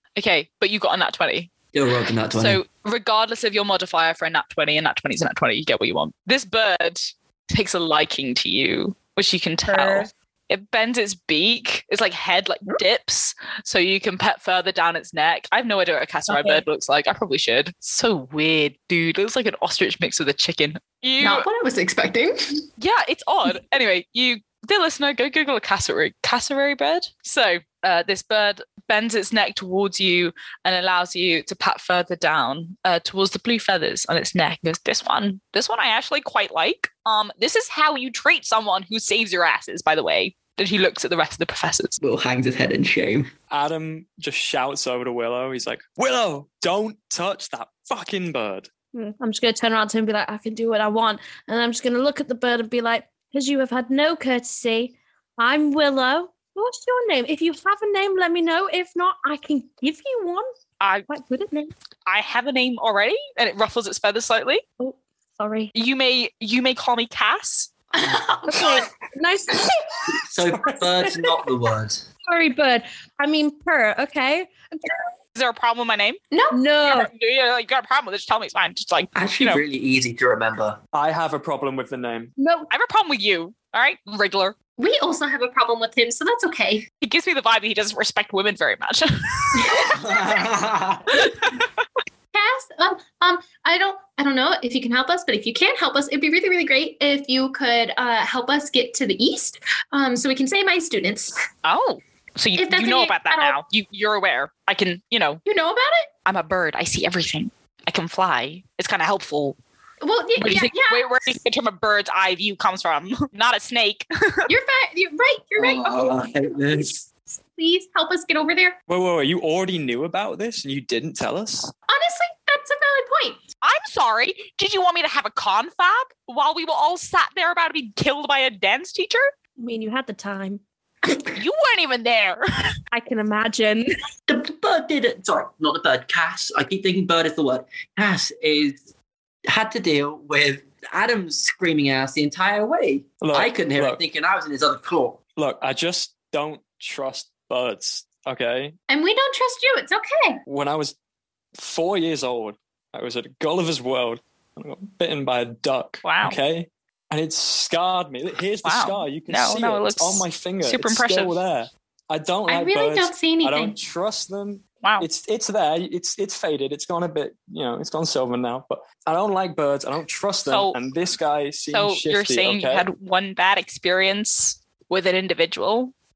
Okay, but you got a nat 20. still rolling that 20. So, regardless of your modifier for a nat 20, a nat 20 is a nat 20, you get what you want. This bird takes a liking to you, which you can tell. Purr. It bends its beak, its like head like dips, so you can pet further down its neck. I have no idea what a cassowary Okay. bird looks like. I probably should. So weird, dude. It looks like an ostrich mixed with a chicken. You Not what I was expecting. yeah, it's odd. anyway, you, dear listener, go Google a cassowary, cassowary bird. So uh, this bird bends its neck towards you and allows you to pat further down uh, towards the blue feathers on its neck. It Goes, this one, this one I actually quite like. Um, this is how you treat someone who saves your asses, by the way. Then he looks at the rest of the professors. Will hangs his head in shame. Adam just shouts over to Willow. He's like, Willow, don't touch that fucking bird. Mm, I'm just going to turn around to him and be like, I can do what I want. And I'm just going to look at the bird and be like, because you have had no courtesy, I'm Willow. What's your name? If you have a name, let me know. If not, I can give you one. I, Quite good at names. I have a name already, and it ruffles its feathers slightly. Sorry. You may, you may call me Cass. Okay. nice. So bird's not the word. Sorry, bird. I mean, purr. Okay. Is there a problem with my name? No. You're like, you got a problem with it? Just tell me it's fine. Just like Actually, You know. really easy to remember. I have a problem with the name. No. I have a problem with you. All right, regular. we also have a problem with him, so that's okay. He gives me the vibe that he doesn't respect women very much. Oh, Cass, um, um, I don't, I don't know if you can help us, but if you can help us, it'd be really, really great if you could uh, help us get to the east, um, so we can say my students. oh, so you, If that's you know any- about that I don't- now. You you're aware. I can, you know, You know about it? I'm a bird. I see everything. I can fly. It's kind of helpful. Well, y- Where do you yeah, think, yeah. where, where do you think the term a bird's eye view comes from? Not a snake. You're fine. You're right. You're right. Oh, I Okay. hate this. Please help us get over there. Whoa, whoa, whoa, you already knew about this and you didn't tell us? Honestly, that's a valid point. I'm sorry. Did you want me to have a confab while we were all sat there about to be killed by a dance teacher? I mean, you had the time. You weren't even there. I can imagine. The, the bird did it. Sorry, not the bird. Cass. I keep thinking bird is the word. Cass is had to deal with Adam screaming at us the entire way. Look, I couldn't hear it, look, thinking I was in his other claw. Look, I just don't trust birds, okay? And we don't trust you. It's okay. When I was four years old, I was at Gulliver's World and I got bitten by a duck. Wow. Okay? And it scarred me. Here's the Wow. scar. You can No, see no, it. it It's looks on my finger. super it's impressive. still there. I don't like I really birds. don't see I anything. don't trust them. Wow. it's it's there. It's it's faded. It's gone a bit. You know, it's gone silver now. But I don't like birds. I don't trust them. So- and this guy seems So shifty. you're saying okay? you had one bad experience with an individual